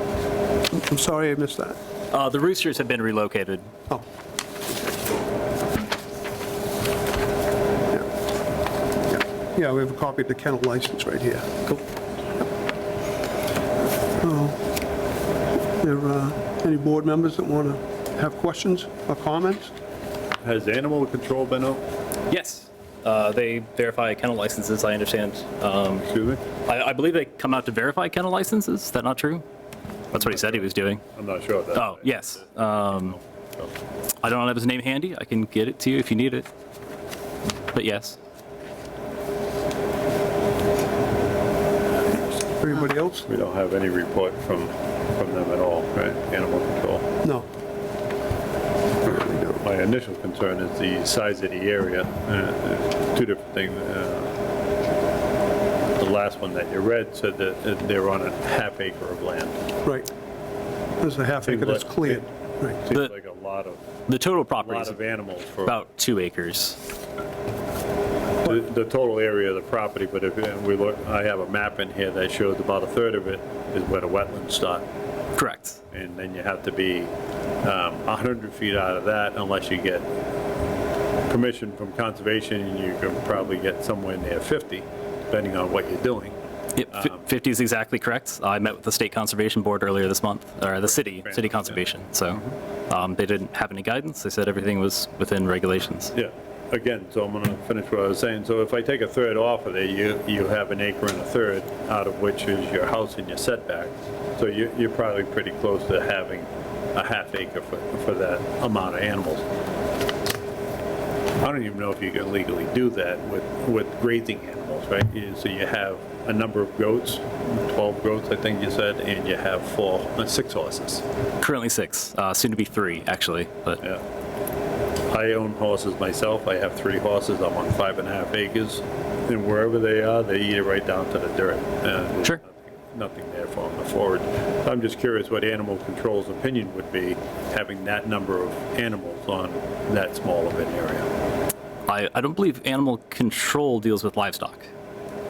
I'm sorry I missed that. Uh, The roosters have been relocated. Oh. Yeah. Yeah. Yeah, we have a copy of the kennel license right here. Cool. There uh, any board members that want to have questions or comments? Has animal control been out? Yes. Uh, They verify kennel licenses, I understand. Um, Excuse me? I I believe they come out to verify kennel licenses, is that not true? That's what he said he was doing. I'm not sure. That's Oh, yes. Um, I don't have his name handy, I can get it to you if you need it. But yes. Anybody else? We don't have any report from, from them at all, right? Animal control. No. We don't. My initial concern is the size of the area. Uh, uh, Two different things. uh, The last one that you read said that uh, they're on a half acre of land. Right. There's a half acre that's Seems like- cleared. Right. The- Seems like a lot of, The total property lot is of animals for about two acres. the the total area of the property, but if uh, we look, I have a map in here that shows about a third of it is where the wetlands start. Correct. and then you have to be um, 100 feet out of that unless you get permission from conservation, and you can probably get somewhere near 50, depending on what you're doing. Yep, fi- 50 is exactly correct. I met with the State Conservation Board earlier this month, or the city, Fair city enough, yeah. conservation, so um, they didn't have any guidance. They said everything was within regulations. Yeah, again, so I'm gonna finish what I was saying, so if I take a third off of there, you, you have an acre and a third, out of which is your house and your setback, so you, you're probably pretty close to having a half acre for, for that amount of animals. I don't even know if you can legally do that with, with grazing animals, right? You- So you have a number of goats, 12 goats, I think you said, and you have four, uh, six horses. Currently six, uh, soon to be three, actually, but Yeah. I own horses myself. I have three horses. I'm on five and a half acres. And wherever they are, they eat it right down to the dirt. Uh, there's Sure. nothing- Nothing there for them to forage. I'm just curious what animal control's opinion would be, having that number of animals on that small of an area. I, I don't believe animal control deals with livestock.